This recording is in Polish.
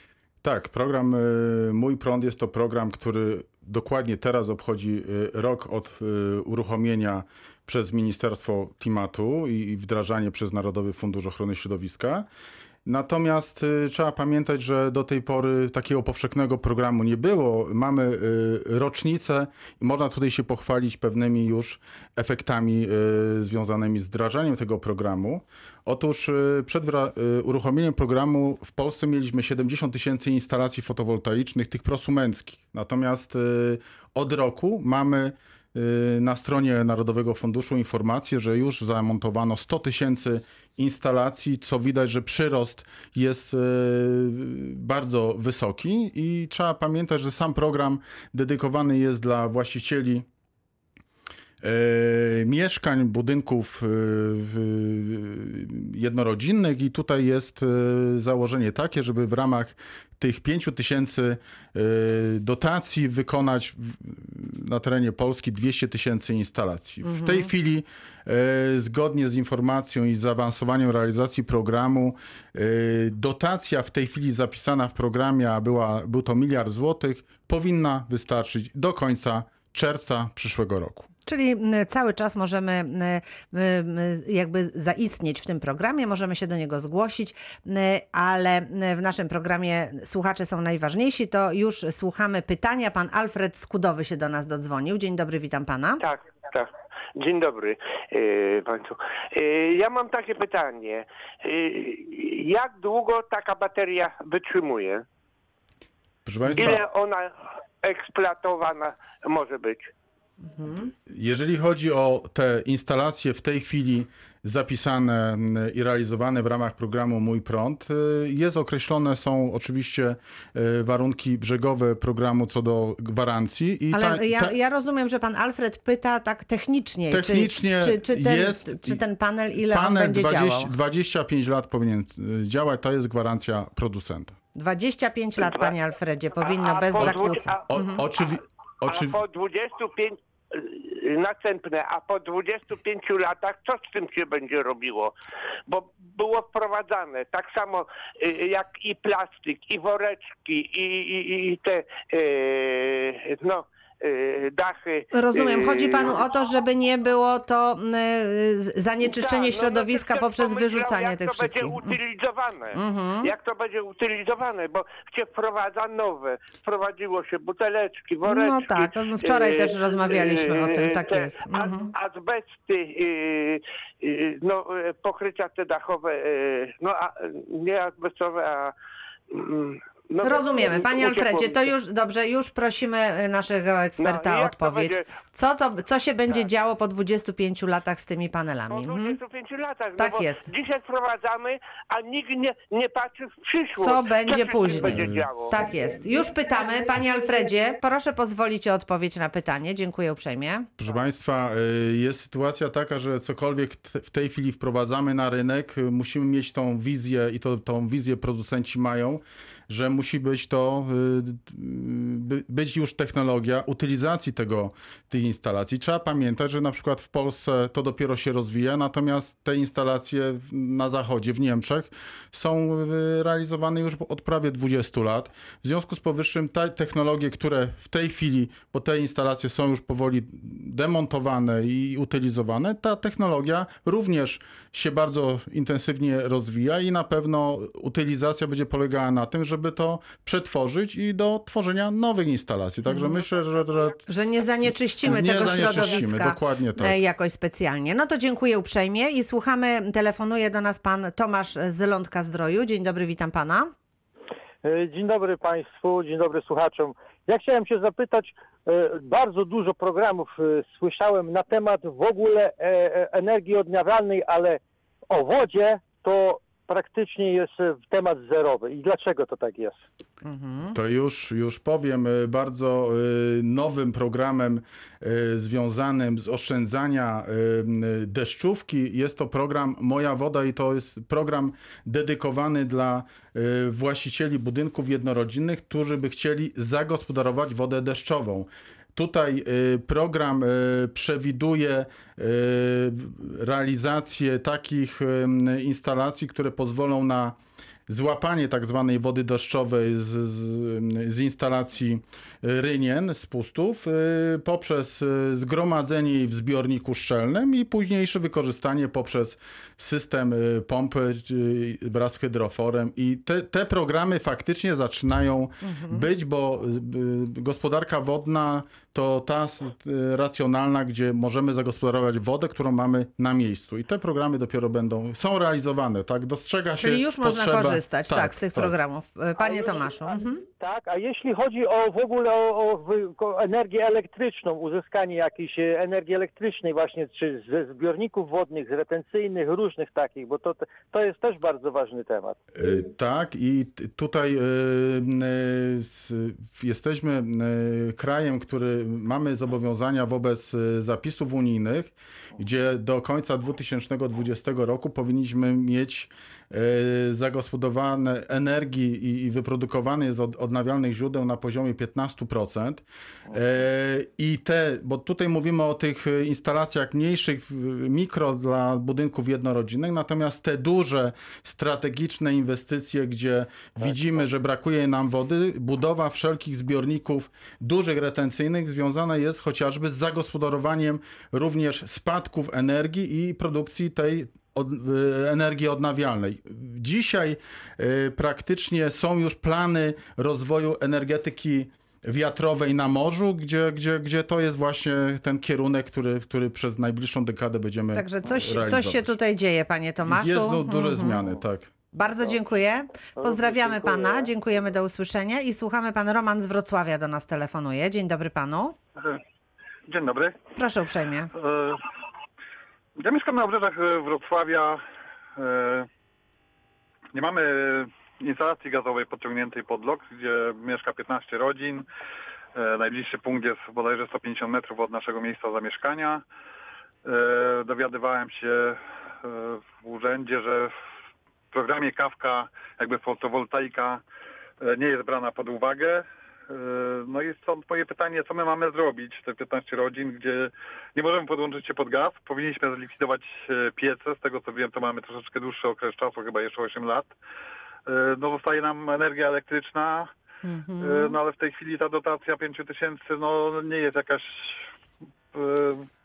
Tak, program y, Mój Prąd jest to program, który dokładnie teraz obchodzi rok od uruchomienia przez Ministerstwo Klimatu i wdrażanie przez Narodowy Fundusz Ochrony Środowiska. Natomiast y, trzeba pamiętać, że do tej pory takiego powszechnego programu nie było. Mamy y, rocznicę i można tutaj się pochwalić pewnymi już efektami y, związanymi z wdrażaniem tego programu. Otóż przed uruchomieniem programu w Polsce mieliśmy 70 tysięcy instalacji fotowoltaicznych, tych prosumenckich. Natomiast od roku mamy na stronie Narodowego Funduszu informację, że już zamontowano 100 tysięcy instalacji, co widać, że przyrost jest y, bardzo wysoki i trzeba pamiętać, że sam program dedykowany jest dla właścicieli e, mieszkań, budynków e, jednorodzinnych i tutaj jest e, założenie takie, żeby w ramach tych 5 tysięcy e, dotacji wykonać na terenie Polski 200 tysięcy instalacji. W tej chwili e, zgodnie z informacją i zaawansowaniem realizacji programu e, dotacja w tej chwili zapisana w programie, a była, był to miliard złotych, powinna wystarczyć do końca czerwca przyszłego roku. Czyli cały czas możemy jakby zaistnieć w tym programie, możemy się do niego zgłosić, ale w naszym programie słuchacze są najważniejsi, to już słuchamy pytania. Pan Alfred Skudowy się do nas dodzwonił. Dzień dobry, witam pana. Tak, tak. Dzień dobry e, Państwu. E, ja mam takie pytanie. E, jak długo taka bateria wytrzymuje? Proszę Państwa, Ile ona eksploatowana może być? Jeżeli chodzi o te instalacje w tej chwili zapisane mm, i realizowane w ramach programu Mój Prąd, y, jest określone są oczywiście y, warunki brzegowe programu co do gwarancji. I Ale ta- ja, ta- ja rozumiem, że pan Alfred pyta tak technicznie. Technicznie czy, czy, czy, ten, jest- czy ten panel, ile on Panel będzie 20, działał? 25 lat powinien y, działać, to jest gwarancja producenta. 25 lat, panie Alfredzie, powinno A- a bez zakłóceń. Mhm. oczywi- A po 25 y, następne, a po 25 latach co z tym się będzie robiło? Bo było wprowadzane tak samo y, jak i plastyk, i woreczki, i, i, i te y, no, dachy. Rozumiem. y, Chodzi panu o to, żeby nie było to y, z- zanieczyszczenie tak, no, środowiska no poprzez wyrzucanie jak tych to wszystkich. będzie utylizowane. Mhm. Jak to będzie utylizowane, bo się wprowadza nowe. Wprowadziło się buteleczki, woreczki. No tak, wczoraj y, też rozmawialiśmy o tym, tak te jest. Mhm. Azbesty, y, y, no, y, pokrycia te dachowe, y, no a, nie azbestowe, a... No, Rozumiemy. Panie uciekło Alfredzie, to już dobrze, już prosimy y, naszego eksperta No o odpowiedź. będzie- Co, to, co się będzie Tak. działo po 25 latach z tymi Po panelami? Mhm. 25 latach. Tak no bo jest. Dzisiaj wprowadzamy, a nikt nie, nie patrzy w przyszłość. Co będzie tym później? Będzie działo. Tak jest. Już pytamy. Panie Alfredzie, proszę pozwolić o odpowiedź na pytanie. Dziękuję uprzejmie. Proszę Państwa, y, jest sytuacja taka, że cokolwiek w tej chwili wprowadzamy na rynek, y, musimy mieć tą wizję i to, tą wizję producenci mają, że musi być to y, by, być już technologia utylizacji tego, tych instalacji. Trzeba pamiętać, że na przykład w Polsce to dopiero się rozwija, natomiast te instalacje na zachodzie, w Niemczech są y, realizowane już od prawie 20 lat. W związku z powyższym te technologie, które w tej chwili, bo te instalacje są już powoli demontowane i utylizowane, ta technologia również się bardzo intensywnie rozwija i na pewno utylizacja będzie polegała na tym, żeby to przetworzyć i do tworzenia nowych instalacji. Także myślę, że, że Że nie zanieczyścimy Nie tego zanieczyścimy, środowiska dokładnie tak. e, jakoś specjalnie. No to dziękuję uprzejmie i słuchamy, telefonuje do nas pan Tomasz z Lądka Zdroju. Dzień dobry, witam pana. E, Dzień dobry Państwu, dzień dobry słuchaczom. Ja chciałem się zapytać, e, bardzo dużo programów słyszałem na temat w ogóle energii odnawialnej, ale o wodzie to praktycznie jest e, temat zerowy. I dlaczego to tak jest? To już, już powiem, y, bardzo y, nowym programem związanym z oszczędzania deszczówki jest to program Moja Woda i to jest program dedykowany dla właścicieli budynków jednorodzinnych, którzy by chcieli zagospodarować wodę deszczową. Tutaj y, program y, przewiduje y, realizację takich instalacji, które pozwolą na złapanie tak zwanej wody deszczowej z, z, z instalacji rynien, z pustów, poprzez zgromadzenie jej w zbiorniku szczelnym i późniejsze wykorzystanie poprzez system pompy wraz z hydroforem. I te, te programy faktycznie zaczynają być, bo gospodarka wodna to ta y, racjonalna, gdzie możemy zagospodarować wodę, którą mamy na miejscu. I te programy dopiero będą, są realizowane, tak? Dostrzega się Czyli już można potrzeba- korzystać tak, z tych programów. E, Panie A- Tomaszu. a- Mhm. Tak, a jeśli chodzi o w ogóle o, o ko- energię elektryczną, uzyskanie jakiejś e, energii elektrycznej właśnie, czy ze zbiorników wodnych, z retencyjnych, różnych takich, bo to, to jest też bardzo ważny temat. Y, Tak, i tutaj y, y, s- jesteśmy y, krajem, który mamy zobowiązania wobec y, zapisów unijnych, gdzie do końca 2020 roku powinniśmy mieć zagospodarowane energii i, i wyprodukowane z od, odnawialnych źródeł na poziomie 15%. Y, I te, bo tutaj mówimy o tych instalacjach mniejszych, mikro dla budynków jednorodzinnych, natomiast te duże, strategiczne inwestycje, gdzie widzimy, że brakuje nam wody, budowa wszelkich zbiorników dużych retencyjnych związana jest chociażby z zagospodarowaniem również spadków energii i produkcji tej od, y, energii odnawialnej. Dzisiaj y, praktycznie są już plany rozwoju energetyki wiatrowej na morzu, gdzie, gdzie, gdzie to jest właśnie ten kierunek, który, który przez najbliższą dekadę będziemy Także coś, coś się tutaj dzieje, panie Tomaszu. Jest du- duże Mhm. zmiany, tak. Bardzo dziękuję. Pozdrawiamy dziękuję. pana, dziękujemy do usłyszenia i słuchamy pan Roman z Wrocławia do nas telefonuje. Dzień dobry panu. Dzień dobry. Proszę uprzejmie. E, Ja mieszkam na obrzeżach e, Wrocławia. E, Nie mamy instalacji gazowej podciągniętej pod blok, gdzie mieszka 15 rodzin. E, Najbliższy punkt jest bodajże 150 metrów od naszego miejsca zamieszkania. E, Dowiadywałem się e, w urzędzie, że w programie Kawka jakby fotowoltaika e, nie jest brana pod uwagę. E, No i stąd moje pytanie, co my mamy zrobić, te 15 rodzin, gdzie nie możemy podłączyć się pod gaz. Powinniśmy zlikwidować e, piece. Z tego co wiem, to mamy troszeczkę dłuższy okres czasu, chyba jeszcze 8 lat. E, No zostaje nam energia elektryczna, Mhm. no ale w tej chwili ta dotacja 5 tysięcy no nie jest jakaś